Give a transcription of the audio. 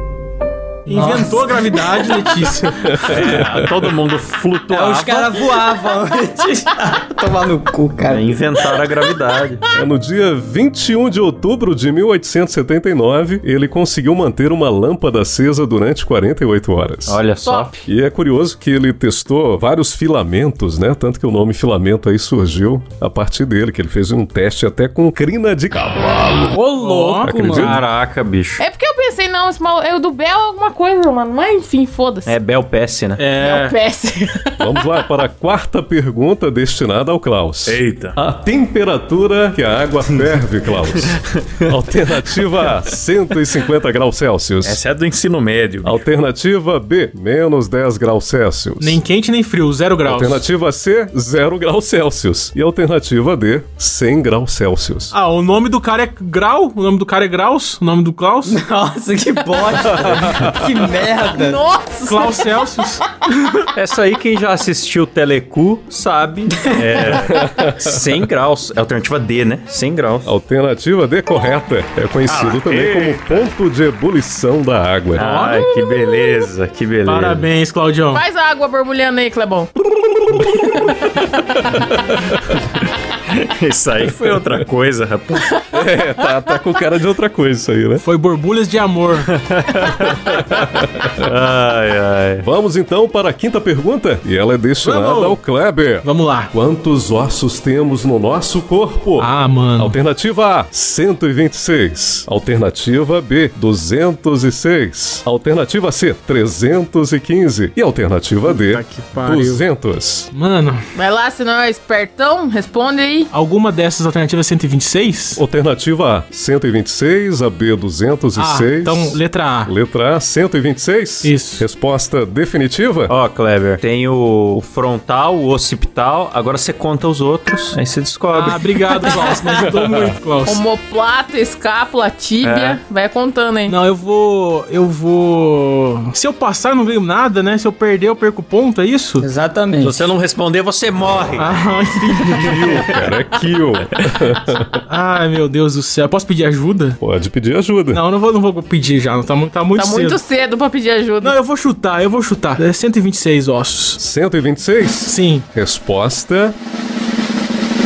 Inventou a gravidade, Letícia. É, todo mundo É, flutuava. os caras voavam. Tomar no cu, cara. É, Inventaram a gravidade. É, No dia 21 de outubro de 1879, ele conseguiu manter uma lâmpada acesa durante 48 horas. Olha só. E é curioso que ele testou vários filamentos, né? Tanto que o nome filamento aí surgiu a partir dele, que ele fez um teste até com crina de cavalo. Ô, louco, Acredito. mano. Caraca, bicho. É porque eu pensei, não, esse mal... eu do Bel é alguma coisa, mano. Mas enfim, foda-se. É Bel Pesce, né? É. Péssimo. Vamos lá para a quarta pergunta destinada ao Klaus. Eita. A temperatura que a água ferve, Klaus. Alternativa A, 150 graus Celsius. Essa é do ensino médio. Alternativa B, menos 10 graus Celsius. Nem quente nem frio, zero graus. Alternativa C, 0 graus Celsius. E alternativa D, 100 graus Celsius. Ah, o nome do cara é Grau? O nome do cara é Graus? O nome do Klaus? Nossa, que bosta. que merda. Nossa, Klaus Celsius? Essa aí, quem já assistiu Telecu sabe. É 100 graus. É alternativa D, né? 100 graus. Alternativa D correta. É conhecido Ah, também eita. como ponto de ebulição da água. Ai, que beleza, que beleza. Parabéns, Claudião. faz a água borbulhando aí, Clebão. Isso aí foi outra coisa, rapaz. É, tá, tá com cara de outra coisa isso aí, né? Foi borbulhas de amor. Ai, ai. Vamos então para a quinta pergunta. E ela é destinada Vamos. ao Kleber. Vamos lá. Quantos ossos temos no nosso corpo? Ah, mano. Alternativa A, 126. Alternativa B, 206. Alternativa C, 315. E alternativa D, Puta que pariu. 200. Mano, Vai lá, se não é espertão, responde aí. alguma dessas alternativas é 126? Alternativa A, 126. A B, 206. Ah, então letra A. Letra A, 126. Isso. Resposta definitiva? Ó, Kleber, tem o, o frontal, o occipital, agora você conta os outros, aí você descobre. Ah, obrigado, Klaus. Me ajudou muito, Klaus. Homoplata, escápula, tíbia. Vai contando, hein? Não, eu vou. Eu vou. Se eu passar, eu não ganho nada, né? Se eu perder, eu perco ponto, é isso? Se Exatamente. você não responder, você morre. Ah, entendi. Cara, é kill. Ai, meu Deus do céu. Posso pedir ajuda? Pode pedir ajuda. Não, eu não vou, não vou pedir já. Não, tá, mu- tá muito tá cedo. muito cedo pra pedir ajuda. Não, eu vou chutar, eu vou chutar. É 126 ossos. 126? Sim. Resposta.